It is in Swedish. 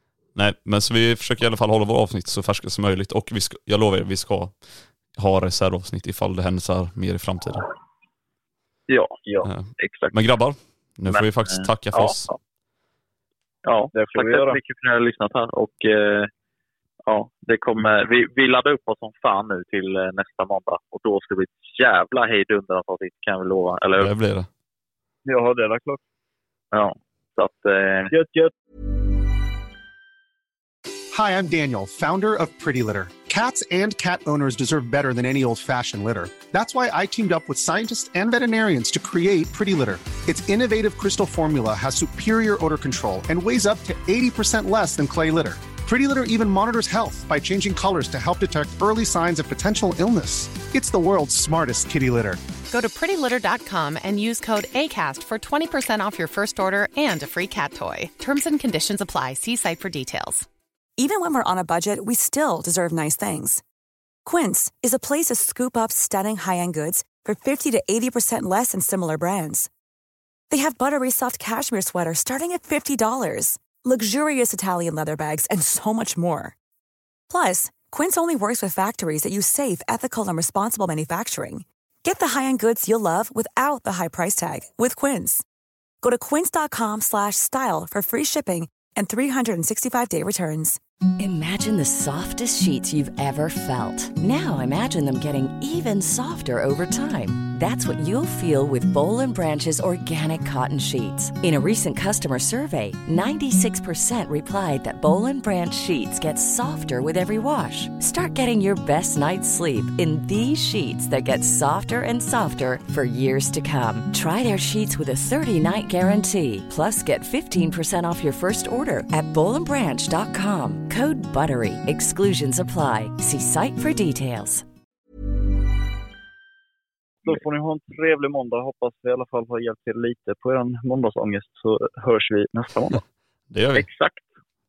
Nej, men så vi försöker i alla fall hålla våra avsnitt så färska som möjligt och vi ska, jag lovar er, vi ska ha reservavsnitt ifall det händer så här mer i framtiden. Ja, ja, Eh, exakt. Men grabbar, nu får Men, vi faktiskt eh, tacka för ja, oss. Ja, ja Det får tack vi så göra. mycket för att ni har lyssnat här. Och, eh, ja, det kommer, vi, vi laddar upp oss som fan nu till eh, nästa måndag. Och då ska det bli ett jävla hejdundrans avsnitt kan väl lova. Eller hur? Det blir det. Ja, det är klart. Ja. Så att, eh, Gött, gött. Hi, I'm Daniel, founder of Pretty Litter. Cats and cat owners deserve better than any old fashioned litter. That's why I teamed up with scientists and veterinarians to create Pretty Litter. Its innovative crystal formula has superior odor control and weighs up to 80% less than clay litter. Pretty Litter even monitors health by changing colors to help detect early signs of potential illness. It's the world's smartest kitty litter. Go to prettylitter.com and use code ACAST for 20% off your first order and a free cat toy. Terms and conditions apply. See site for details. Even when we're on a budget, we still deserve nice things. Quince is a place to scoop up stunning high-end goods for 50 to 80% less than similar brands. They have buttery soft cashmere sweaters starting at $50, luxurious Italian leather bags, and so much more. Plus, Quince only works with factories that use safe, ethical, and responsible manufacturing. Get the high-end goods you'll love without the high price tag with Quince. Go to quince.com slash style for free shipping and 365-day returns. Imagine the softest sheets you've ever felt. Now imagine them getting even softer over time. That's what you'll feel with Bowl and Branch's organic cotton sheets. In a recent customer survey, 96% replied that Bowl and Branch sheets get softer with every wash. Start getting your best night's sleep in these sheets that get softer and softer for years to come. Try their sheets with a 30-night guarantee. Plus, get 15% off your first order at bowlandbranch.com. Code BUTTERY. Exclusions apply. See site for details. Då får ni ha en trevlig måndag. Hoppas vi i alla fall har hjälpt er lite på er måndagsångest så hörs vi nästa måndag. Det gör vi. exakt.